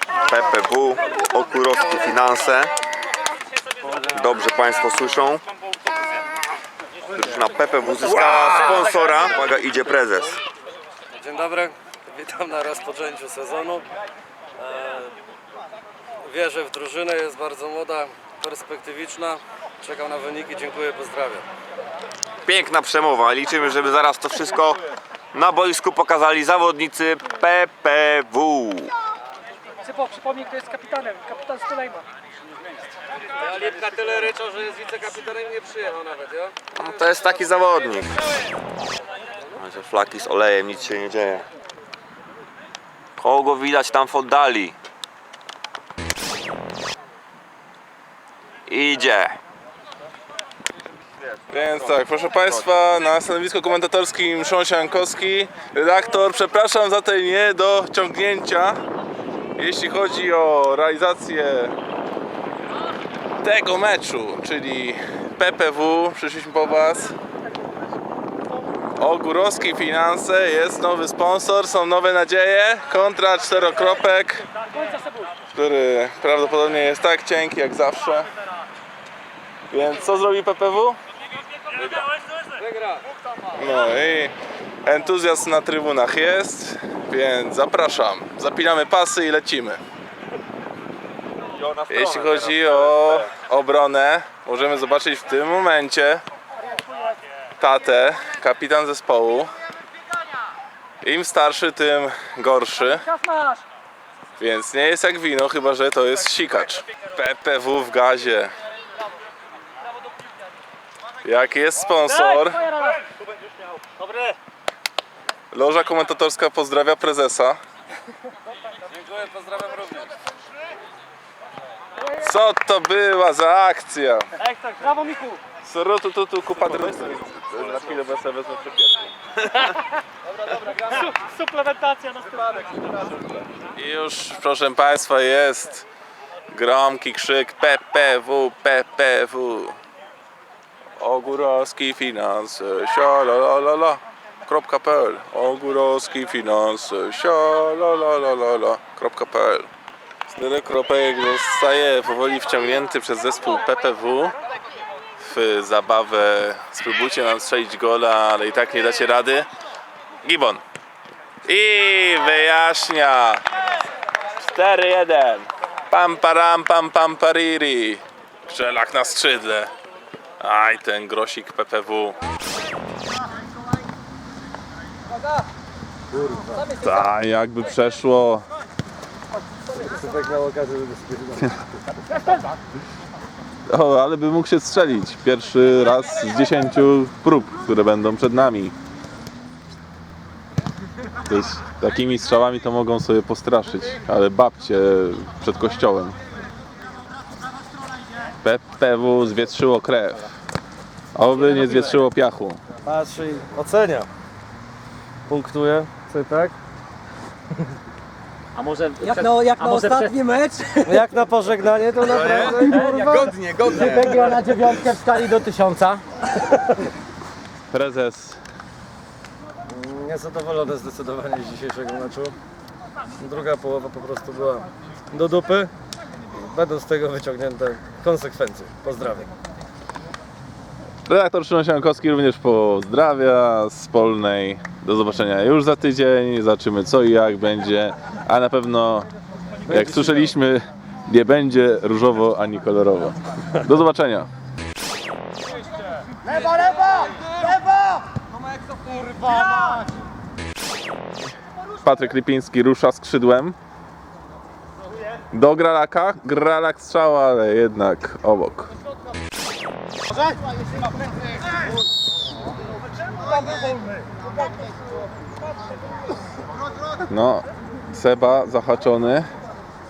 PPW, Okurowskie Finanse. Dobrze Państwo słyszą. Drużyna PPW zyskała sponsora. Uwaga, idzie prezes. Dzień dobry, witam na rozpoczęciu sezonu. E, Wierzę w drużynę, jest bardzo młoda, perspektywiczna. Czekam na wyniki, dziękuję, pozdrawiam. Piękna przemowa. Liczymy, żeby zaraz to wszystko na boisku pokazali zawodnicy PPW. Cypo, przypomnij, kto jest kapitanem. Kapitan Stulejma. Ja Lipka tyle ryczał, że jest wicekapitanem i nie przyjechał nawet, ja? No, to jest taki zawodnik. Macie flaki z olejem, nic się nie dzieje. Kogo widać tam w oddali? Idzie. Więc tak, proszę Państwa, na stanowisku komentatorskim Szymon Siankowski, redaktor, przepraszam za te niedociągnięcia, jeśli chodzi o realizację tego meczu, czyli PPW, przyszliśmy po Was. Ogórowski Finanse, jest nowy sponsor, są nowe nadzieje, kontra czterokropek, który prawdopodobnie jest tak cienki jak zawsze. Więc co zrobi PPW? No i entuzjazm na trybunach jest, więc zapraszam. Zapinamy pasy i lecimy. Jeśli chodzi o obronę, możemy zobaczyć w tym momencie tatę, kapitan zespołu. Im starszy, tym gorszy, więc nie jest jak wino, chyba że to jest sikacz. PPW w gazie. Jak jest sponsor. Loża komentatorska pozdrawia prezesa. Dziękuję, pozdrawiam również. Co to była za akcja? Tak, tak. Brawo, Miku. Sorotu tu tu kupa Na chwilę bez wezmę przepierkę. Su- suplementacja na I już proszę Państwa jest gromki krzyk PPW, PPW. Ogórowski Finanse, sialalalala. Kropka PL. Ogórowski Finanse, sialalalala. Kropka PL. Cztery kropek zostaje powoli wciągnięty przez zespół PPW w zabawę. Spróbujcie nam strzelić gola, ale i tak nie dacie rady. Gibon. I wyjaśnia. 4-1. Pam param pam pam pariri. Na skrzydle. Aj, ten grosik PPW. Tak, jakby przeszło. O, ale by mógł się strzelić. Pierwszy raz z 10 prób, które będą przed nami. Jest, takimi strzałami to mogą sobie postraszyć, ale babcie przed kościołem. PPW zwietrzyło krew. Oby nie zwietrzyło piachu. Patrzy i ocenia. Punktuje, tak? A może Jak na, jak A na może ostatni mecz, Jak na pożegnanie, to naprawdę kurwa. Godnie, godnie. wygra na dziewiątkę w skali do tysiąca. Prezes Niezadowolony zdecydowanie z dzisiejszego meczu. Druga połowa po prostu była do dupy. Będą z tego wyciągnięte konsekwencje. Pozdrawiam. Redaktor Szymon Siankowski również pozdrawia z Polnej. Do zobaczenia już za tydzień. Zobaczymy co i jak będzie. A na pewno, jak słyszeliśmy, nie będzie różowo ani kolorowo. Do zobaczenia. Patryk Lipiński rusza skrzydłem. Do Gralaka. Gralak strzała, ale jednak obok. No, Seba zahaczony.